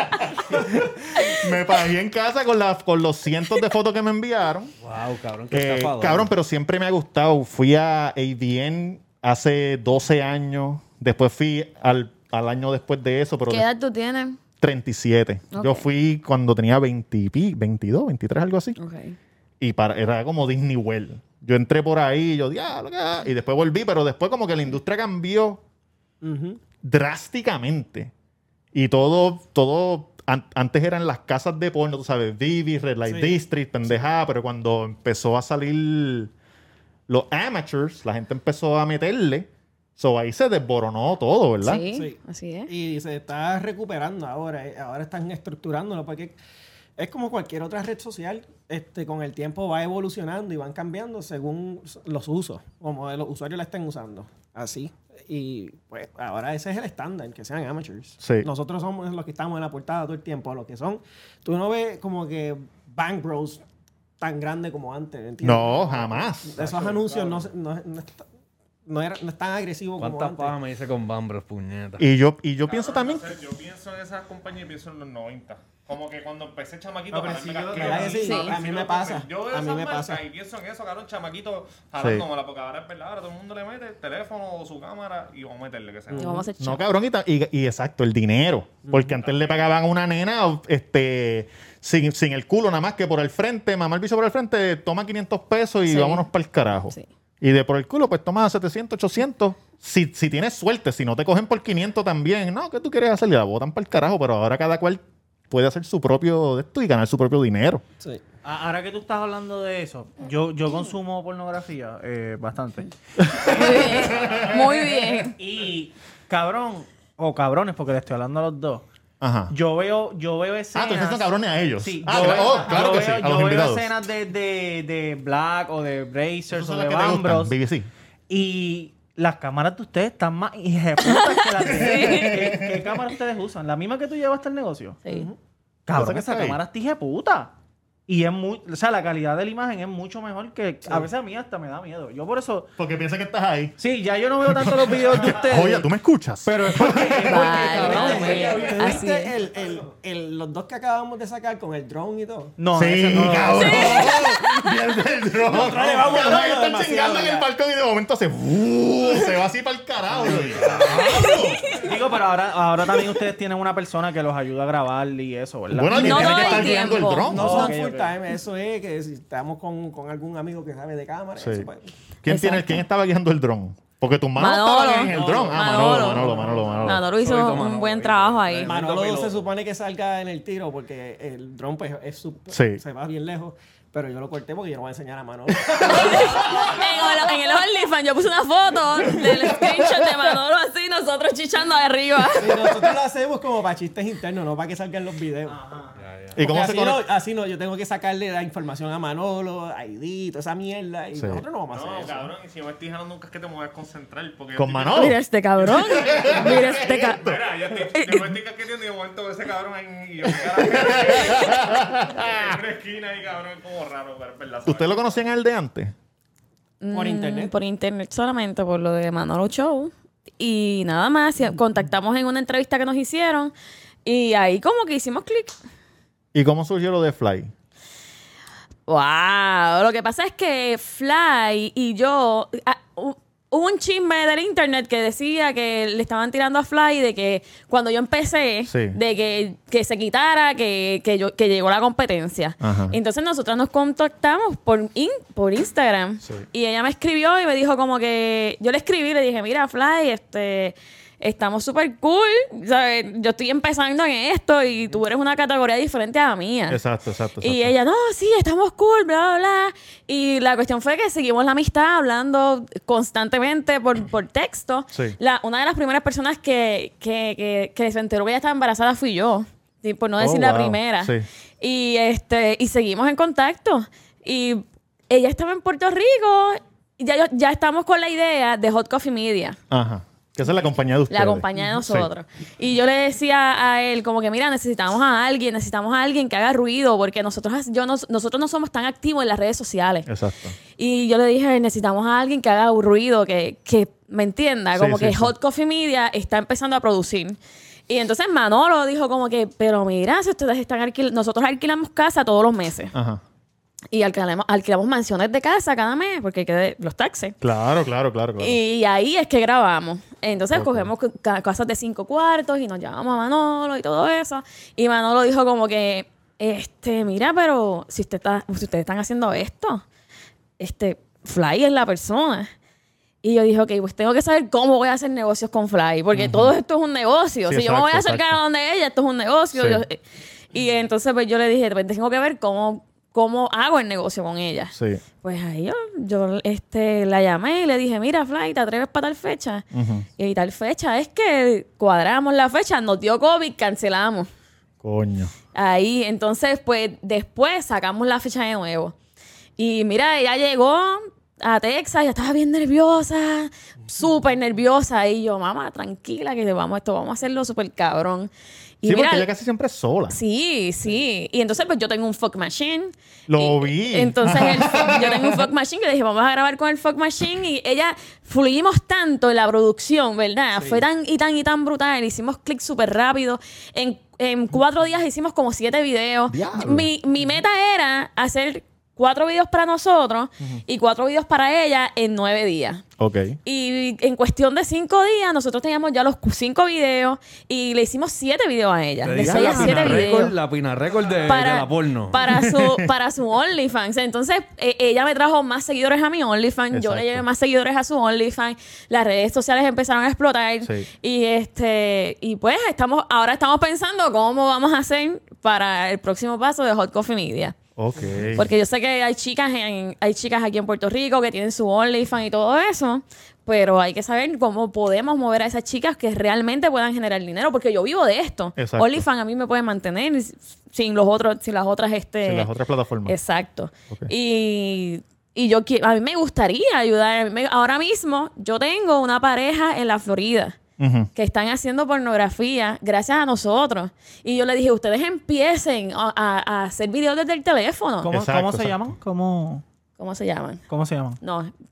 me pagué en casa con, la- con los cientos de fotos que me enviaron. Wow, cabrón, qué Eh, estafador. cabrón, pero siempre me ha gustado. Fui a ADN hace 12 años. Después fui al, al año después de eso, pero ¿Qué de- edad tú tienes? 37. Yo Ok. fui cuando tenía 20 y pi- 22, 23, algo así. Ok. Y para, era como Disney World. Yo entré por ahí y yo, diablo, ¿qué? y después volví, pero después como que la industria cambió drásticamente. Y todo, todo, an- antes eran las casas de porno, tú sabes, Vivi, Red Light District, pendejada, pero cuando empezó a salir los amateurs, la gente empezó a meterle. So ahí se desboronó todo, ¿verdad? Sí, Sí. así ¿Eh? es. Y se está recuperando ahora. eh, Ahora están estructurándolo porque es como cualquier otra red social. Este, con el tiempo va evolucionando y van cambiando según s- los usos, como los usuarios la estén usando. Así. Y pues ahora ese es el estándar, que sean amateurs. Sí. Nosotros somos los que estamos en la portada todo el tiempo, los que son. Tú no ves como que Bang Bros tan grande como antes, ¿entiendes? No, jamás. Esos anuncios no, se- no, no, está- no era- no es tan agresivo como ¿Cuántas antes. pajas me hice con Bambros, puñeta? Y yo, y yo pienso también. O sea, yo pienso en esas compañías y pienso en los 90. Como que cuando empecé chamaquito, No, pero para sí, mí las yo- claras, ¿verdad que sí? sí, A mí sí, me yo pasa, también. Yo veo a mí esas me marcas pasa. Y pienso en eso, cabrón, chamaquito Sí. jalándola, porque ahora es verdad, ahora todo el mundo le mete el teléfono o su cámara y vamos a meterle que sea. Y vamos a hacer No, show. cabrón, y, ta- y- y exacto, el dinero. Porque antes le pagaban a una nena este, sin, sin el culo, nada más que por el frente, mamá el bicho por el frente, toma 500 pesos y Sí. vámonos para el carajo. Sí. Y de por el culo, pues toma 700, 800. Si, si tienes suerte, si no te cogen por 500 también, no, ¿qué tú quieres hacer? Y la botan para el carajo, pero ahora cada cual puede hacer su propio de esto y ganar su propio dinero. Sí. A- Ahora que tú estás hablando de eso, yo, yo consumo pornografía eh, bastante. Muy bien. Muy bien. Y cabrón, o cabrones, porque le estoy hablando a los dos. Ajá. Yo veo, yo veo escenas. ah, tú estás cabrones a ellos. Sí, ah, yo cla- veo, oh, claro yo que sí, veo- a yo los veo invitados. escenas de, de, de Black o de Brazers Esas o son de las que te gustan, Bambros. BBC. Y las cámaras de ustedes están más hijeputas que las de ¿Qué, qué cámara ustedes usan? ¿La misma que tú llevas hasta el negocio? Sí. Cabrón, Esa que esa está ahí. cámara está hijeputa. Y es muy, o sea, la calidad de la imagen es mucho mejor que a veces a mí hasta me da miedo. Yo por eso, Porque piensa que estás ahí. sí, ya yo no veo tanto los videos de ustedes. Oye, ¿tú me escuchas? Pero es porque, es porque, Vale, cabrón, muy bien. ¿Te Así viste es. el- el- el- los dos que acabamos de sacar con el drone y todo? No, sí, ese no lo- cabrón. Pierde el dron. Nosotros le vamos Cabrón, dando están demasiado chingando en ya. el balcón y de momento se, ¡Uh! se va así para el carajo. Diablo. Digo, pero ahora, ahora también ustedes tienen una persona que los ayuda a grabar y eso, ¿verdad? bueno, alguien No tiene que todo el estar guiando el tiempo. dron. No Oh, son ok, full ok. time, eso es que si estamos con, con algún amigo que sabe de cámara, Sí. eso, pues, ¿Quién, tiene, Exacto. ¿Quién estaba guiando el dron? Porque tus manos Manolo. estaban en el dron. Ah, Manolo, Manolo, Manolo, Manolo. Nadoro hizo Solito, un Manolo, buen ¿viste? trabajo ahí. Ma- Manolo piloto. se supone que salga en el tiro porque el dron pues, es su- Sí. se va bien lejos, pero yo lo corté porque yo no voy a enseñar a Manolo. En, el- en el OnlyFans yo puse una foto del screenshot de Manolo así, nosotros chichando arriba. Y nosotros lo hacemos como para chistes internos, no para que salgan los videos. ¿Y cómo Porque se así, no, conecta? así no, yo tengo que sacarle la información a Manolo, a ID, toda esa mierda, y Sí. nosotros no vamos a hacer No, eso. cabrón, y si yo me estoy jalando un casquete me voy a desconcentrar. Porque Con yo estoy- Manolo. Mira este cabrón. Mira este cabrón. Mira, yo, estoy, yo me estoy casqueteando y de momento veo ese cabrón ahí y yo carajo. en una esquina ahí, cabrón, como raro, pero es verdad. ¿sabes? ¿Ustedes lo conocían a él de antes? Por internet. Mm, Por internet solamente, por lo de Manolo Show. Y nada más, y contactamos en una entrevista que nos hicieron y ahí como que hicimos clic. ¿Y cómo surgió lo de Fly? Wow, lo que pasa es que Fly y yo ah, hu- hubo un chisme del internet que decía que le estaban tirando a Fly de que cuando yo empecé, Sí. de que, que se quitara, que, que yo, que llegó la competencia. Ajá. Entonces nosotros nos contactamos por, in- por Instagram y ella me escribió y me dijo como que yo le escribí y le dije, mira Fly, este... Estamos súper cool, ¿sabes? Yo estoy empezando en esto y tú eres una categoría diferente a la mía. Exacto, exacto. Ah. Y ella, no, sí, estamos cool, bla, bla, bla. Y la cuestión fue que seguimos la amistad hablando constantemente por, por texto. Sí. La, una de las primeras personas que, que, que, que se enteró que ella estaba embarazada fui yo. Sí, por no Oh, decir la wow. primera. Sí. Y, este, y seguimos en contacto. Y ella estaba en Puerto Rico. y Ya, yo- ya estamos con la idea de Hot Coffee Media. Ajá. Que esa es la compañía de ustedes. La compañía de Sí. nosotros. Y yo le decía a él, como que, mira, necesitamos a alguien, necesitamos a alguien que haga ruido, porque nosotros, yo no, nosotros no somos tan activos en las redes sociales. Exacto. Y yo le dije, necesitamos a alguien que haga un ruido, que, que me entienda, Sí, como sí, que sí. Hot Coffee Media está empezando a producir. Y entonces Manolo dijo como que, pero mira, si ustedes están alquil- nosotros alquilamos casa todos los meses Ajá. y alquilamos, alquilamos mansiones de casa cada mes porque hay que de- los taxes. Claro, claro, claro. claro. Y ahí es que grabamos. Entonces Ok. cogemos cu- ca- casas de cinco cuartos y nos llevamos a Manolo y todo eso. Y Manolo dijo como que, este, mira, pero si, usted está, si ustedes están haciendo esto, este, Fly es la persona. Y yo dije, ok, pues tengo que saber cómo voy a hacer negocios con Fly, porque todo esto es un negocio. Sí, si yo me voy a exacto, acercar exacto. a donde ella, esto es un negocio. Sí. Yo- eh, y entonces pues yo le dije, pues, tengo que ver cómo, cómo hago el negocio con ella. Sí. Pues ahí yo, yo este, la llamé y le dije, mira, Fly, ¿te atreves para tal fecha? Y tal fecha es que cuadramos la fecha, nos dio COVID, cancelamos. Coño. Ahí, entonces, pues después sacamos la fecha de nuevo. Y mira, ella llegó, a Texas, ya estaba bien nerviosa, súper nerviosa. Y yo, mamá, tranquila, que vamos, esto vamos a hacerlo súper cabrón. Y Sí, mira, porque ella casi siempre es sola. Sí, sí. Y entonces, pues yo tengo un fuck machine. Lo Y- vi. Entonces, el fuck- yo tengo un fuck machine que le dije, vamos a grabar con el fuck machine. Y ella, fluimos tanto en la producción, ¿verdad? Fue tan y tan y tan brutal. Hicimos clic súper rápido. En, en cuatro días hicimos como siete videos. Diablo. Mi, mi meta era hacer cuatro videos para nosotros y cuatro videos para ella en nueve días. Ok. Y en cuestión de cinco días, nosotros teníamos ya los cu- cinco videos y le hicimos siete videos a ella. Le De dicen seis la a siete pina récord, videos. la pina récord de, de la porno. Para su, para su OnlyFans. Entonces, eh, ella me trajo más seguidores a mi OnlyFans. Yo Exacto. le llevé más seguidores a su OnlyFans. Las redes sociales empezaron a explotar. Sí. Y este, y pues estamos, ahora estamos pensando cómo vamos a hacer para el próximo paso de Hot Coffee Media. Ok. Porque yo sé que hay chicas en, hay chicas aquí en Puerto Rico que tienen su OnlyFans y todo eso, pero hay que saber cómo podemos mover a esas chicas que realmente puedan generar dinero, porque yo vivo de esto. Exacto. OnlyFans a mí me puede mantener sin los otros, sin las otras este en las otras plataformas. Exacto. Ok. Y, y yo qui- a mí me gustaría ayudar. A mí me- ahora mismo yo tengo una pareja en la Florida Ujú. que están haciendo pornografía gracias a nosotros. Y yo le dije, ustedes empiecen a, a- a hacer videos desde el teléfono. ¿Cómo, Exacto, cómo se exacto. llaman? ¿Cómo, ¿Cómo se llaman? ¿Cómo se llaman? No.